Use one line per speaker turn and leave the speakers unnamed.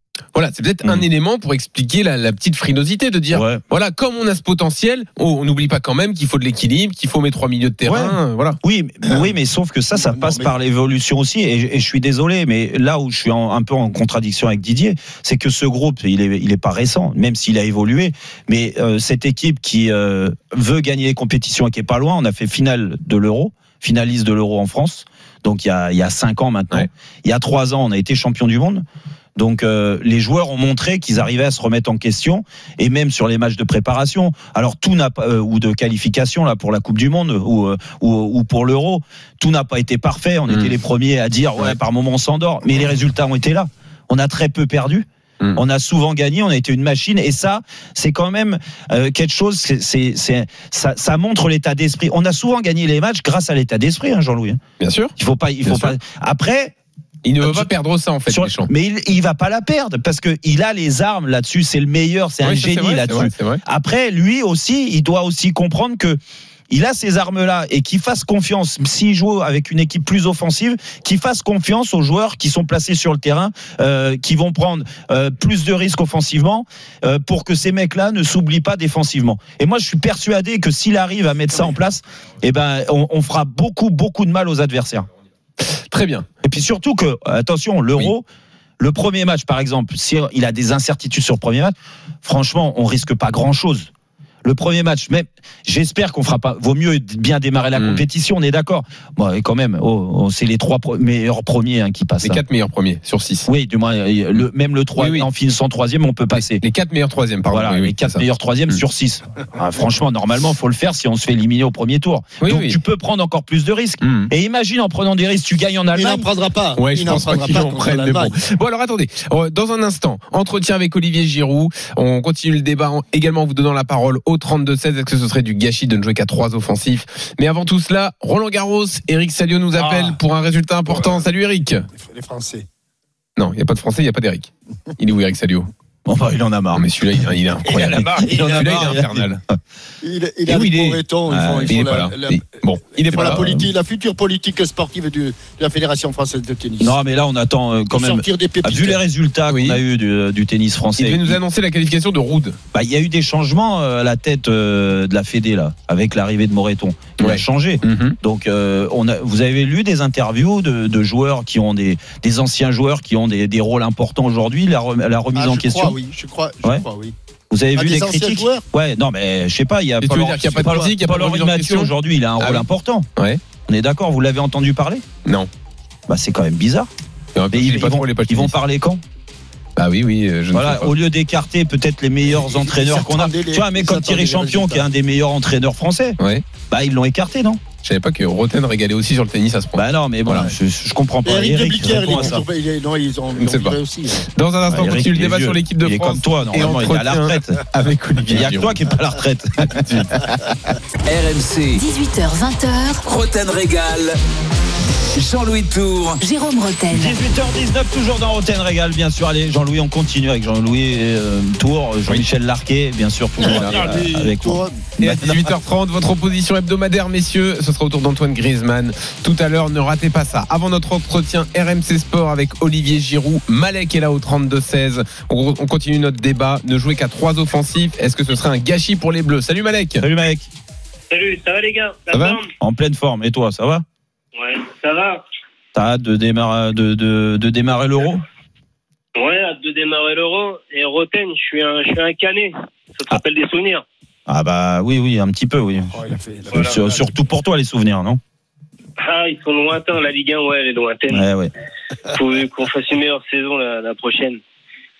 Voilà, c'est peut-être un élément pour expliquer la, la petite frilosité de dire, voilà, comme on a ce potentiel, oh, on n'oublie pas quand même qu'il faut de l'équilibre, qu'il faut mes trois milieux de terrain, euh, voilà.
Oui, mais- oui, mais sauf que ça, ça passe par l'évolution aussi. Et, et je suis désolé, mais là où je suis en- un peu en contradiction avec Didier, c'est que ce groupe, il est, il est pas récent, même s'il a évolué. Mais euh, cette équipe qui euh, veut gagner les compétitions et qui est pas loin, on a fait finale de l'Euro, finaliste de l'Euro en France. Donc il y a, il y a cinq ans maintenant. Il y a trois ans, on a été champion du monde. Donc euh, les joueurs ont montré qu'ils arrivaient à se remettre en question et même sur les matchs de préparation. Alors tout n'a pas euh, ou de qualification là pour la Coupe du Monde ou euh, ou, ou pour l'Euro, tout n'a pas été parfait. On était les premiers à dire ouais par moment on s'endort, mais les résultats ont été là. On a très peu perdu. On a souvent gagné, on a été une machine, et ça, c'est quand même euh, quelque chose. c'est- ça, ça montre l'état d'esprit. On a souvent gagné les matchs grâce à l'état d'esprit, hein, Jean-Louis.
Bien sûr.
Il faut pas, il
Bien
faut
sûr.
pas. Après,
il ne veut pas perdre ça en fait.
Sur- mais il, il va pas la perdre parce que il a les armes là-dessus. C'est le meilleur, c'est
Oui,
un génie là-dessus. Après, lui aussi, il doit aussi comprendre que il a ces armes-là et qu'il fasse confiance, s'il joue avec une équipe plus offensive, qu'il fasse confiance aux joueurs qui sont placés sur le terrain, euh, qui vont prendre euh, plus de risques offensivement, euh, pour que ces mecs-là ne s'oublient pas défensivement. Et moi, je suis persuadé que s'il arrive à mettre ça en place, eh ben, on, on fera beaucoup, beaucoup de mal aux adversaires.
Très bien.
Et puis surtout que, attention, l'euro. Le premier match, par exemple, si il a des incertitudes sur le premier match, franchement, on risque pas grand-chose. Le premier match, même, j'espère qu'on fera pas. Vaut mieux bien démarrer la compétition, on est d'accord. Bon, et quand même, oh, oh, c'est les trois pro- meilleurs premiers hein, qui passent.
Les
hein.
quatre meilleurs premiers sur six.
Oui, du moins, le, même le 3 en finissant troisième, on peut passer.
Les quatre meilleurs troisièmes, pardon.
Voilà,
oui, oui,
les quatre meilleurs troisièmes sur 6. franchement, normalement, faut le faire si on se fait éliminer au premier tour.
Oui,
Donc
oui.
tu peux prendre encore plus de risques. Et imagine en prenant des risques, tu gagnes en
Il
Allemagne.
n'en prendra pas.
Ouais,
il
je
n'en
pense pas en mais bon. alors attendez. Euh, Dans un instant, entretien avec Olivier Giroud. On continue le débat en- également en vous donnant la parole au 32-16. Est-ce que ce serait du gâchis de ne jouer qu'à trois offensifs? Mais avant tout cela, Roland Garros, Eric Salio nous appelle
Ah.
pour un résultat important. Salut Eric.
Les Français.
Non, il n'y a pas de français, il n'y a pas d'Eric. Il est où Eric Salio?
Bon, bah, il en a marre.
mais celui-là, il, il est incroyable.
Il en a marre, il en a
Celui-là,
marre,
il est infernal.
Il, il a
il
ils
Ah, il Il- Bon, il est
pour
pas
la, politique, la future politique sportive de la Fédération française de tennis.
Non, mais là, on attend euh, quand même.
sortir des pépites.
Vu les résultats qu'on a eu du, du tennis
Il
français,
devait nous annoncer la qualification de Roud.
bah, il y a eu des changements euh, à la tête euh, de la Fédé là, avec l'arrivée de Moreton. Il a changé.
Mhm.
Donc, euh, on a, vous avez lu des interviews de, de joueurs qui ont des, des anciens joueurs qui ont des, des rôles importants aujourd'hui, la, rem- la remise
Ah,
en question.
crois, oui, je crois, je
Ouais.
crois, oui.
Vous avez
Ah,
vu
anciens
critiques Ouais, non, mais je sais pas, il y a
pas de
Paul-
il y a
Paul Mathieu aujourd'hui, il a un
Ah
rôle
oui.
important.
Ouais.
On est d'accord, vous l'avez entendu parler?
Non.
Bah, c'est quand même bizarre.
Mais
ils, ils vont,
les
ils parler quand?
Ah oui, oui, euh, je ne
Voilà,
sais pas.
au lieu d'écarter peut-être les meilleurs entraîneurs qu'on a. Tu
les-
vois, un mec comme Thierry
les
Champion, qui est un des meilleurs entraîneurs français,
Ouais.
bah ils l'ont écarté, non?
Je savais pas que Roten régalait aussi sur le tennis à ce point.
Bah non, mais bon,
Voilà.
je, je comprends pas.
Eric,
Eric,
Debliquer, il
réponds
est
à ça.
toujours- il est- non, ils ont ils aussi. hein.
Dans un instant, on continue le
il est
débat
vieux.
sur l'équipe de
Il est
France.
comme toi, normalement, il est à la retraite.
Avec
Il
Olivier
n'y a que toi qui est pas à la retraite.
RMC,
18h20h,
Roten Régal. Jean-Louis Tour.
Jérôme Roten.
18h19, toujours dans Roten Régal, bien sûr. Allez, Jean-Louis, on continue avec Jean-Louis euh, Tour, Jean-Michel Larquet, bien sûr, toujours euh, avec.
Et à 18h30, votre opposition hebdomadaire, messieurs, ce sera au tour d'Antoine Griezmann. Tout à l'heure, ne ratez pas ça. Avant notre entretien RMC Sport avec Olivier Giroud, Malek est là au 32-16. On, on continue notre débat. Ne jouer qu'à trois offensifs. Est-ce que ce serait un gâchis pour les Bleus? Salut Malek.
Salut mec,
Salut, ça va les gars?
Ça va?
en pleine forme. Et toi, ça va?
Ouais, ça va.
T'as hâte de démarrer, de, de, de démarrer l'euro?
Ouais, hâte de démarrer l'euro. Et Roten, je suis un, je suis un canet. Ça te rappelle des souvenirs?
Ah bah oui, oui, un petit peu, oui.
Oh, il a fait- il a fait-
Voilà.
Sur- surtout pour toi, les souvenirs, non?
Ah, ils sont lointains. La Ligue 1, ouais, elle est lointaine.
Ouais, ouais.
Faut qu'on fasse une meilleure saison la, la prochaine.